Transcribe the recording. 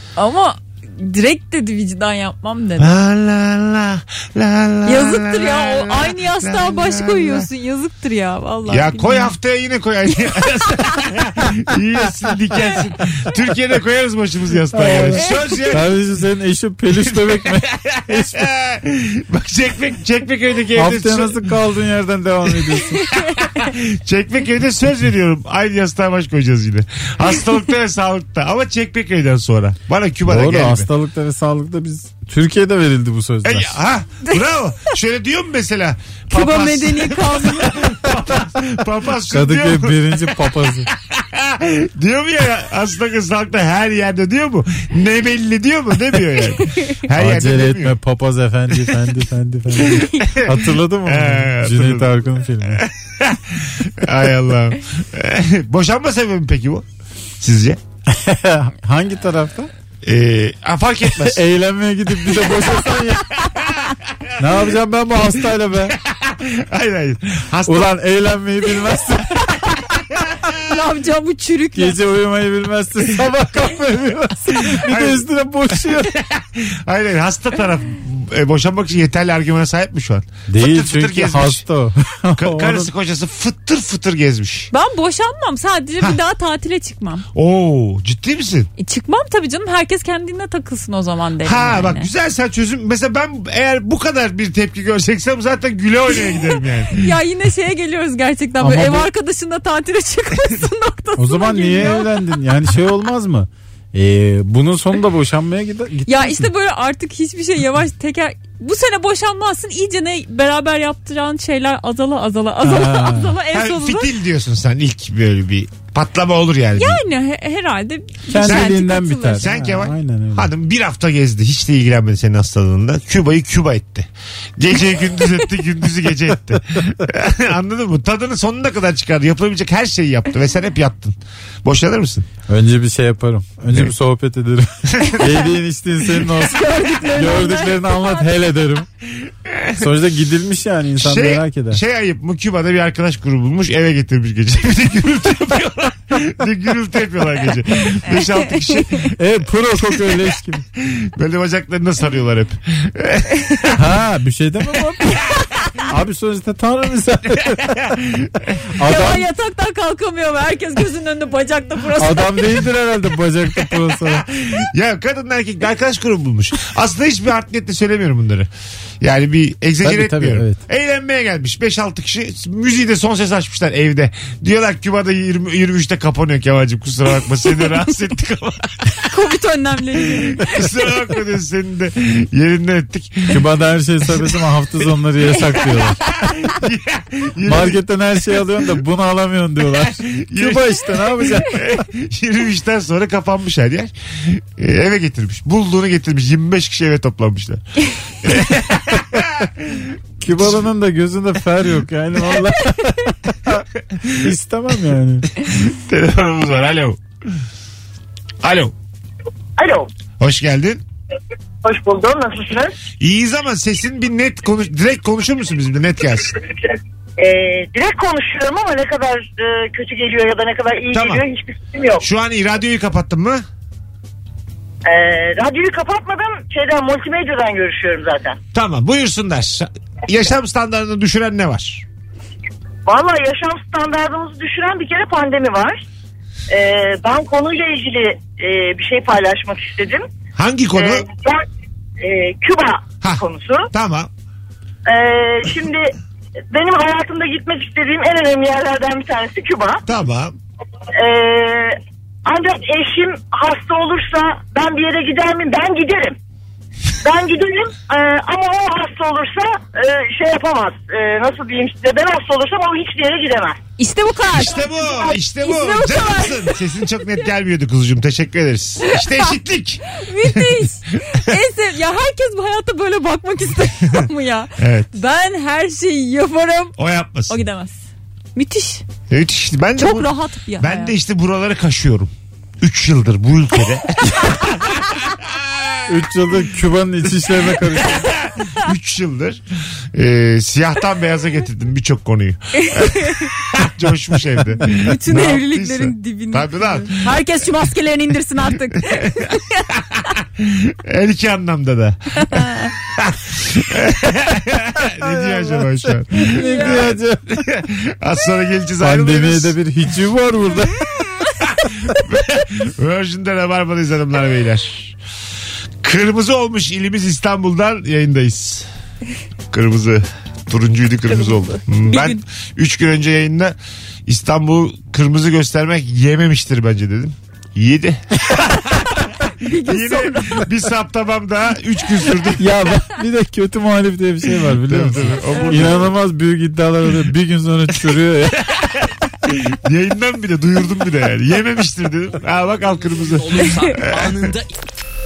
Ama direkt dedi vicdan yapmam dedi. La la la la la Yazıktır ya la o la, aynı yastığa la baş la koyuyorsun yazıktır ya vallahi. Ya koy bilmiyorum. haftaya yine koy. Yiyesin dikensin. Türkiye'de koyarız başımızı yastığa. yani. Söz ya. Kardeşim senin eşin şey peluş bebek mi? Bak Çekmek, Çekmeköy'deki evde, Haftaya sö- nasıl kaldığın yerden devam ediyorsun? Çekmeköy'de söz veriyorum. Aynı yastığa baş koyacağız yine. Hastalıkta ve sağlıkta. Ama Çekmeköy'den sonra. Bana Küba'da Doğru gelme. hastalıkta ve sağlıkta biz Türkiye'de verildi bu E, sözler. ha bravo. Şöyle diyor mu mesela? Küba papaz- medeni kanunu. Papaz şunu diyor Kadıköy mu? birinci papazı. Diyor mu ya aslında kız halkta her yerde diyor mu? Ne belli diyor mu? Ne diyor yani? Her Acele yerde etme demiyor. papaz efendi efendi efendi efendi. Hatırladın mı? Ee, onu? Cüneyt Arkın'ın filmi. Ay Allah'ım. Boşanma sebebi mi peki bu? Sizce? Hangi tarafta? Ee, ha, fark etmez. Eğlenmeye gidip bir de boşasan ya. ne yapacağım ben bu hastayla be? hayır hayır. Hasta Ulan eğlenmeyi bilmezsin. ne yapacağım bu çürükle. Gece uyumayı bilmezsin. Sabah kalkmayı bilmezsin. Bir de Hayır. üstüne boşuyor. Hayır hayır hasta taraf e, boşanmak için yeterli argümana sahip mi şu an? Değil fıtır çünkü gezmiş. hasta o. Ka- Onun- karısı kocası fıtır fıtır gezmiş. Ben boşanmam sadece bir daha tatile çıkmam. Oo ciddi misin? E, çıkmam tabii canım herkes kendine takılsın o zaman derim Ha yani. bak güzel sen çözüm. Mesela ben eğer bu kadar bir tepki göreceksem zaten güle oynaya giderim yani. Ya yine şeye geliyoruz gerçekten böyle Ama ev bu- arkadaşınla tatile çıkmışsın noktasına O zaman niye geliyor. evlendin? Yani şey olmaz mı? Ee, bunun sonunda boşanmaya gider. gitmek Ya mi? işte böyle artık hiçbir şey yavaş teker bu sene boşanmazsın iyice ne beraber yaptıran şeyler azala azala azala Ha. azala en Yani sonunda fitil diyorsun sen ilk böyle bir patlama olur yani. yani he- herhalde şey kendiliğinden biter. Sen Kemal. Aynen öyle. Hanım bir hafta gezdi. Hiç de ilgilenmedi senin hastalığında. Küba'yı Küba etti. Geceyi gündüz etti, gündüzü gece etti. Anladın mı? Tadını sonuna kadar çıkardı. Yapılabilecek her şeyi yaptı ve sen hep yattın. Boşanır mısın? Önce bir şey yaparım. Önce bir sohbet ederim. Yediğin içtiğin senin olsun. Gördüklerini anlat hele derim. Sonuçta gidilmiş yani insan şey, merak eder. şey ayıp mı? Küba'da bir arkadaş grubu bulmuş eve getirmiş gece. Bir de gürültü yapıyorlar. bir de gürültü yapıyorlar gece. 5-6 kişi E pro kokuyor leş gibi. böyle bacaklarına sarıyorlar hep. Ha bir şey deme bak. Abi sonuçta tanrı sen. Kemal adam, yataktan kalkamıyor ve herkes gözünün önünde bacakta burası. adam değildir herhalde bacakta prosa. Ya kadın erkek de arkadaş grubu bulmuş. Aslında hiçbir art niyetle söylemiyorum bunları. Yani bir egzajere Tabii, tabii, etmiyorum. evet. Eğlenmeye gelmiş 5-6 kişi müziği de son ses açmışlar evde. Diyorlar Küba'da 20, 23'te kapanıyor Kemal'cim kusura bakma seni de rahatsız ettik ama Covid önlemleri. kusura bakma diyoruz seni de yerinden ettik. Küba'da her şey serbest ama hafta sonları yasak diyorlar. Yirmi- Marketten her şeyi alıyorsun da bunu alamıyorsun diyorlar. Küba işte ne yapacaksın? 23'ten sonra kapanmış her yer. Ee, eve getirmiş. Bulduğunu getirmiş. 25 kişi eve toplanmışlar. Kübalı'nın da gözünde fer yok yani valla. İstemem yani. Telefonumuz var. Alo. Alo. Alo. Hoş geldin. Hoş buldum. Nasılsınız? İyiyiz ama sesin bir net konuş direkt konuşur musun bizimle net gelsin. Ee, direkt konuşuyorum ama ne kadar e, kötü geliyor ya da ne kadar iyi Tamam. geliyor hiçbir fikrim yok. Şu an iyi, radyoyu kapattın mı? Ee, radyoyu kapatmadım. Şeyden multimedyadan görüşüyorum zaten. Tamam buyursunlar. Şa- Yaşam standartını düşüren ne var? Valla yaşam standartımızı düşüren bir kere pandemi var. Ee, ben konuyla ilgili e, bir şey paylaşmak istedim. Hangi konu? Ee, ben, e, Küba Hah. konusu. Tamam. Ee, şimdi benim hayatımda gitmek istediğim en önemli yerlerden bir tanesi Küba. Tamam. Ee, ancak eşim hasta olursa ben bir yere gider miyim? Ben giderim. Ben giderim ee, ama o hasta olursa e, şey yapamaz. Ee, nasıl diyeyim size ben hasta olursam o hiçbir yere gidemez. İşte bu kadar. İşte bu. İşte bu. İşte bu kadar. Canımsın. Sesin çok net gelmiyordu kuzucuğum. Teşekkür ederiz. İşte eşitlik. Müthiş. En sev- ya herkes bu hayata böyle bakmak istemiyor mu ya? Evet. Ben her şeyi yaparım. O yapmasın. O gidemez. Müthiş. Evet işte ben de Çok bu- rahat bir Ben hayat. de işte buraları kaşıyorum. 3 yıldır bu ülkede. 3 yıldır Küba'nın iç işlerine karışıyor. 3 yıldır e, siyahtan beyaza getirdim birçok konuyu. Coşmuş evde. Bütün Ne evliliklerin yaptıysa. dibini. Tabii lan. Herkes şu maskelerini indirsin artık. Her iki anlamda da. ne diyor acaba şu an? Ne diyeceğim? Az sonra geleceğiz Pandemiye de ayrılıyoruz. bir hiciv var burada. Virgin'de Rabarba'dayız hanımlar beyler. Kırmızı olmuş ilimiz İstanbul'dan yayındayız. Kırmızı. Turuncuydu kırmızı oldu. Hmm, Bir Ben gün. 3 gün önce yayında İstanbul kırmızı göstermek yememiştir bence dedim. Yedi. Bir gün Yine sonra. bir saptamam daha 3 gün sürdü. ya bak, bir de kötü muhalif diye bir şey var biliyor Tabii, musun? tabii. O burada. İnanılmaz büyük iddialar oluyor. Bir gün sonra çürüyor ya. Yayından bir de duyurdum bir de yani. Yememiştir dedim. Ha bak al kırmızı. Olursa anında